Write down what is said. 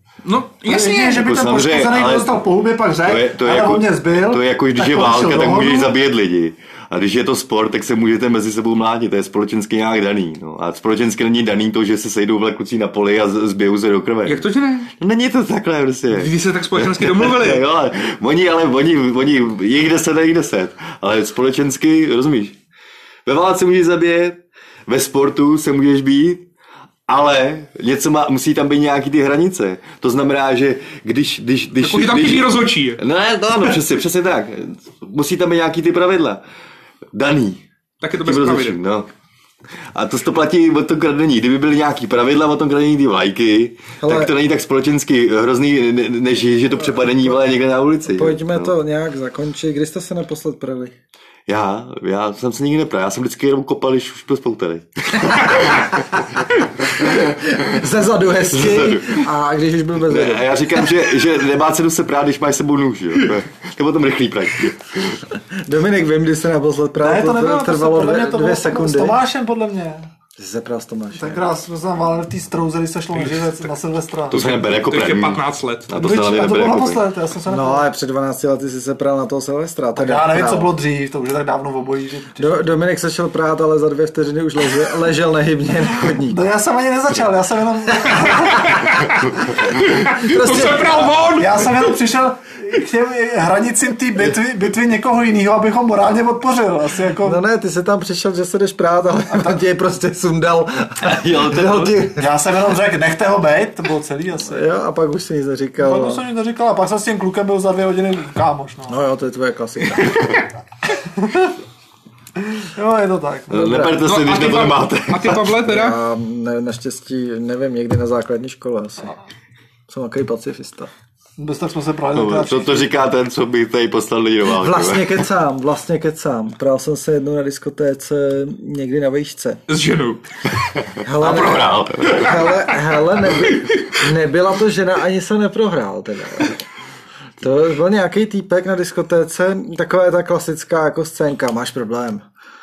No, Jedině, jasně. že by jako ten samozřejmě, poškozený ale- dostal po hubě, pak řek, To je, to, je ale jako, on mě zbyl. to je jako, když tak je on šel válka, do tak hodu. můžeš zabíjet lidi. A když je to sport, tak se můžete mezi sebou mlátit, to je společensky nějak daný. No. A společensky není daný to, že se sejdou vle kluci na poli a z- zbijou se do krve. Jak to, že ne? No Není to takhle prostě. Když se tak společensky domluvili. jo, ale oni, ale oni, oni, jich deset a jich deset. Ale společensky, rozumíš? Ve válce můžeš zabít, ve sportu se můžeš být, ale něco má, musí tam být nějaký ty hranice. To znamená, že když... když, když Pokud je Jako, tam když, chybí rozhodčí. No, ne, to ano, přesně, přesně tak. Musí tam být nějaký ty pravidla. Daný. Tak je to Tím bez rozhodčím, pravidel. no. A to se to platí o tom kradení. Kdyby byly nějaký pravidla o tom kradení ty vlajky, Hele. tak to není tak společensky hrozný, ne- než že to přepadení vole někde na ulici. Pojďme no. to nějak zakončit. Kdy jste se naposled prali? Já, já jsem se nikdy nepral, já jsem vždycky jenom kopal, když už byl spoutaný. Ze zadu hezky a když už byl bez zadu. A já říkám, že, že nemá cenu se prát, když máš s sebou nůž, jo. To je- To je potom rychlý prak. Dominik, vím, kdy se naposled prál, Ne, to nebylo, trvalo podle dvě, mě to dvě bylo s sekundy. Tomášem, podle mě. Ty jsi se prál s Tomášem. Tenkrát jsme se váleli v té strouze, když se šlo na živec, na Silvestra. To se nebere jako To ještě první. 15 let. A to se Byč, hlavně a nebere to bylo jako první. naposled, já jsem se No no, ale před 12 lety jsi se prál na toho Silvestra. Teda Já nevím, prál. co bylo dřív, to už je tak dávno v obojí. Že... Do, Dominik se šel prát, ale za dvě vteřiny už ležel, ležel nehybně na chodník. No já jsem ani nezačal, já jsem jenom, Prostě- To se pral on! já jsem jenom přišel k těm hranicím té bitvy, bitvy někoho jiného, abych ho morálně podpořil. Asi jako... No ne, ty jsi tam přišel, že se jdeš prát, ale on tě prostě sundal. Jo, to je Dal ti, Já jsem jenom řekl, nechte ho být, to bylo celý asi. jo, a pak už si nic neříkal. No, to jsem mi to říkal, a pak jsem s tím klukem byl za dvě hodiny kámoš, no. No jo, to je tvoje klasika. Jo, je to tak. No. Neperte se, když a, ty, nebo nemáte. a ty Pavle teda? A ne, naštěstí, nevím, někdy na základní škole asi. Jsem takový pacifista. Bez tak jsme se právě To, tenkrát to, to říká ten, co by tady poslal lidi do války. Vlastně kecám, vlastně kecám. Prál jsem se jednou na diskotéce někdy na vejšce. S ženou. Hele, ne- Prohrál. hele, hele neby, nebyla to žena, ani se neprohrál teda. To byl nějaký týpek na diskotéce, taková ta klasická jako scénka, máš problém.